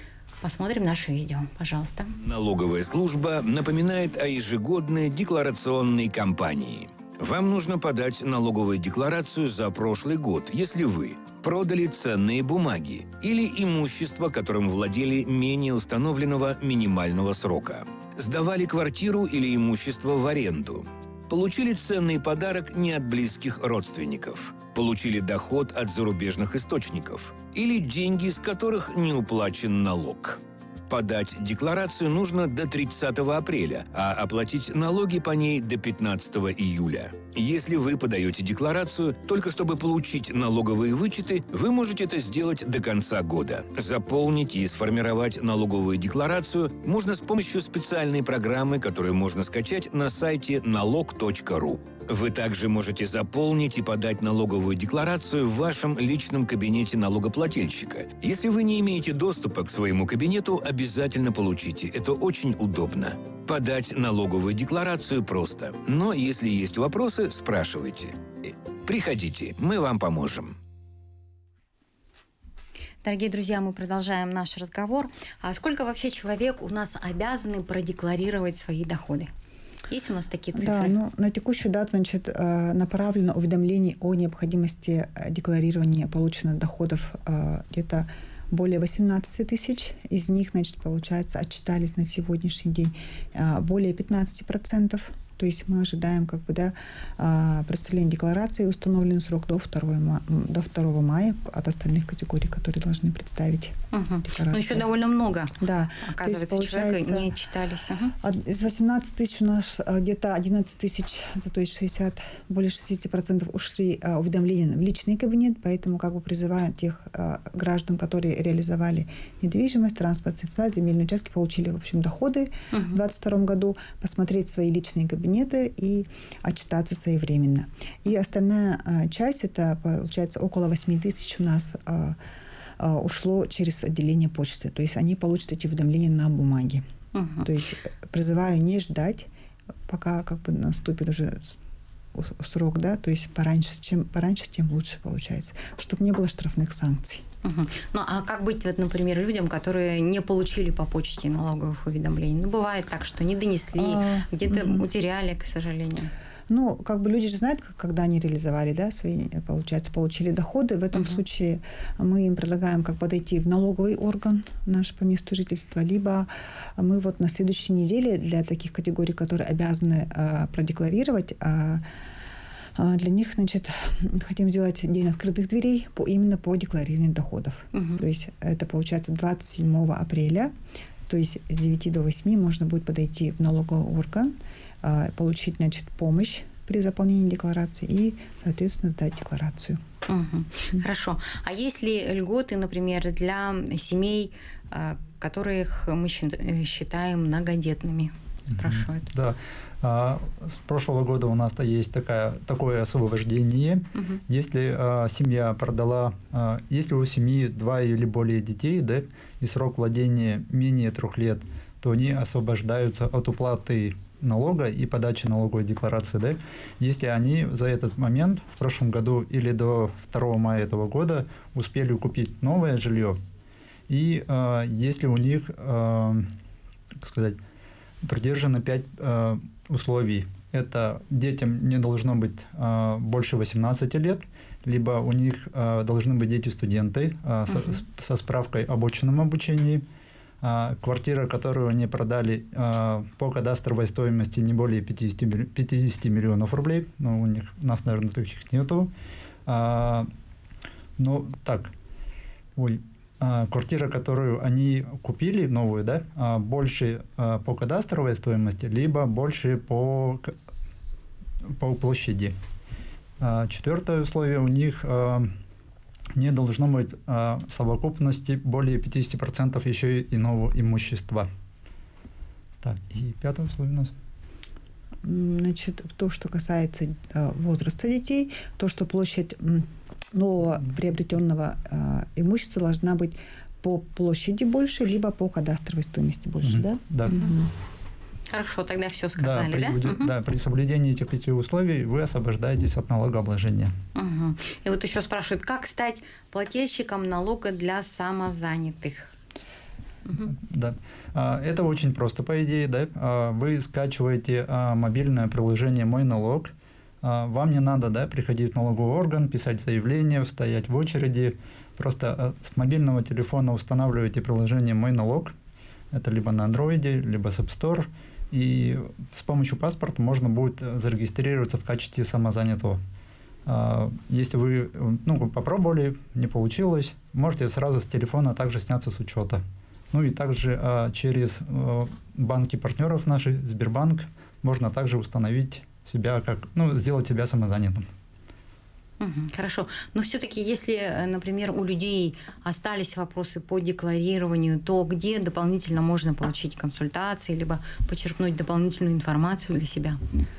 Посмотрим наше видео, пожалуйста. Налоговая служба напоминает о ежегодной декларационной кампании. Вам нужно подать налоговую декларацию за прошлый год, если вы продали ценные бумаги или имущество, которым владели менее установленного минимального срока, сдавали квартиру или имущество в аренду, получили ценный подарок не от близких родственников, получили доход от зарубежных источников или деньги, с которых не уплачен налог. Подать декларацию нужно до 30 апреля, а оплатить налоги по ней до 15 июля. Если вы подаете декларацию только чтобы получить налоговые вычеты, вы можете это сделать до конца года. Заполнить и сформировать налоговую декларацию можно с помощью специальной программы, которую можно скачать на сайте налог.ру. Вы также можете заполнить и подать налоговую декларацию в вашем личном кабинете налогоплательщика. Если вы не имеете доступа к своему кабинету, обязательно получите. Это очень удобно. Подать налоговую декларацию просто. Но если есть вопросы, спрашивайте. Приходите, мы вам поможем. Дорогие друзья, мы продолжаем наш разговор. А сколько вообще человек у нас обязаны продекларировать свои доходы? Есть у нас такие цифры? Да, ну, на текущую дату значит, э, направлено уведомление о необходимости э, декларирования полученных доходов э, где-то более 18 тысяч. Из них, значит, получается, отчитались на сегодняшний день более 15 процентов. То есть мы ожидаем как бы, да, а, представления декларации, установленный срок до 2, до 2 мая от остальных категорий, которые должны представить угу. декларацию. Но еще довольно много, да. оказывается, то есть, человека не читались. Угу. Из 18 тысяч у нас а, где-то 11 тысяч, то есть 60, более 60% ушли а, уведомления в личный кабинет, поэтому как бы призываю тех граждан, которые реализовали недвижимость, транспортные средства, земельные участки, получили, в общем, доходы угу. в 2022 году, посмотреть свои личные кабинеты, кабинеты и отчитаться своевременно. И остальная а, часть, это получается около 8 тысяч у нас а, а, ушло через отделение почты. То есть они получат эти уведомления на бумаге. Угу. То есть призываю не ждать, пока как бы наступит уже срок, да, то есть пораньше, чем пораньше, тем лучше получается, чтобы не было штрафных санкций. Угу. Ну, а как быть, вот, например, людям, которые не получили по почте налоговых уведомлений? Ну, бывает так, что не донесли, а, где-то угу. утеряли, к сожалению. Ну, как бы люди же знают, когда они реализовали, да, свои, получается, получили доходы. В этом uh случае мы им предлагаем как подойти в налоговый орган наш по месту жительства, либо мы вот на следующей неделе для таких категорий, которые обязаны э, продекларировать, э, для них, значит, хотим сделать день открытых дверей по, именно по декларированию доходов. Угу. То есть это получается 27 апреля, то есть с 9 до 8 можно будет подойти в налоговый орган, а, получить, значит, помощь при заполнении декларации и, соответственно, сдать декларацию. Угу. Хорошо. А есть ли льготы, например, для семей, а, которых мы считаем многодетными? Спрашивают. Да. А, с прошлого года у нас есть такая, такое освобождение. Угу. Если а, семья продала, а, если у семьи два или более детей, да, и срок владения менее трех лет, то они освобождаются от уплаты налога и подачи налоговой декларации, да, если они за этот момент в прошлом году или до 2 мая этого года успели купить новое жилье, и э, если у них, э, как сказать, придержано 5 э, условий. Это детям не должно быть э, больше 18 лет, либо у них э, должны быть дети-студенты э, угу. со, со справкой об очном обучении, э, квартира, которую они продали э, по кадастровой стоимости не более 50, 50 миллионов рублей, но у них, у нас, наверное, таких нету. Э, ну, так, ой, квартира, которую они купили, новую, да, а, больше а, по кадастровой стоимости, либо больше по, по площади. Четвертое условие у них не должно быть совокупности более 50% еще и иного имущества. Так, и пятое условие у нас – Значит, то, что касается возраста детей, то, что площадь нового приобретенного э, имущества должна быть по площади больше, либо по кадастровой стоимости больше, mm-hmm. да? Да. Mm-hmm. Хорошо, тогда все сказали, да? При, да? Угу. да, при соблюдении этих пяти условий вы освобождаетесь от налогообложения. Угу. И вот еще спрашивают, как стать плательщиком налога для самозанятых? Да. А, это очень просто, по идее, да. А, вы скачиваете мобильное приложение «Мой налог». Вам не надо, да, приходить в налоговый орган, писать заявление, стоять в очереди. Просто с мобильного телефона устанавливаете приложение «Мой налог». Это либо на андроиде, либо с App Store. И с помощью паспорта можно будет зарегистрироваться в качестве самозанятого. Если вы ну, попробовали, не получилось, можете сразу с телефона также сняться с учета. Ну и также а, через а, банки партнеров наши, Сбербанк, можно также установить себя как, ну, сделать себя самозанятым. хорошо. Но все-таки, если, э, например, у людей остались вопросы по декларированию, то где дополнительно можно получить консультации, либо почерпнуть дополнительную информацию для себя?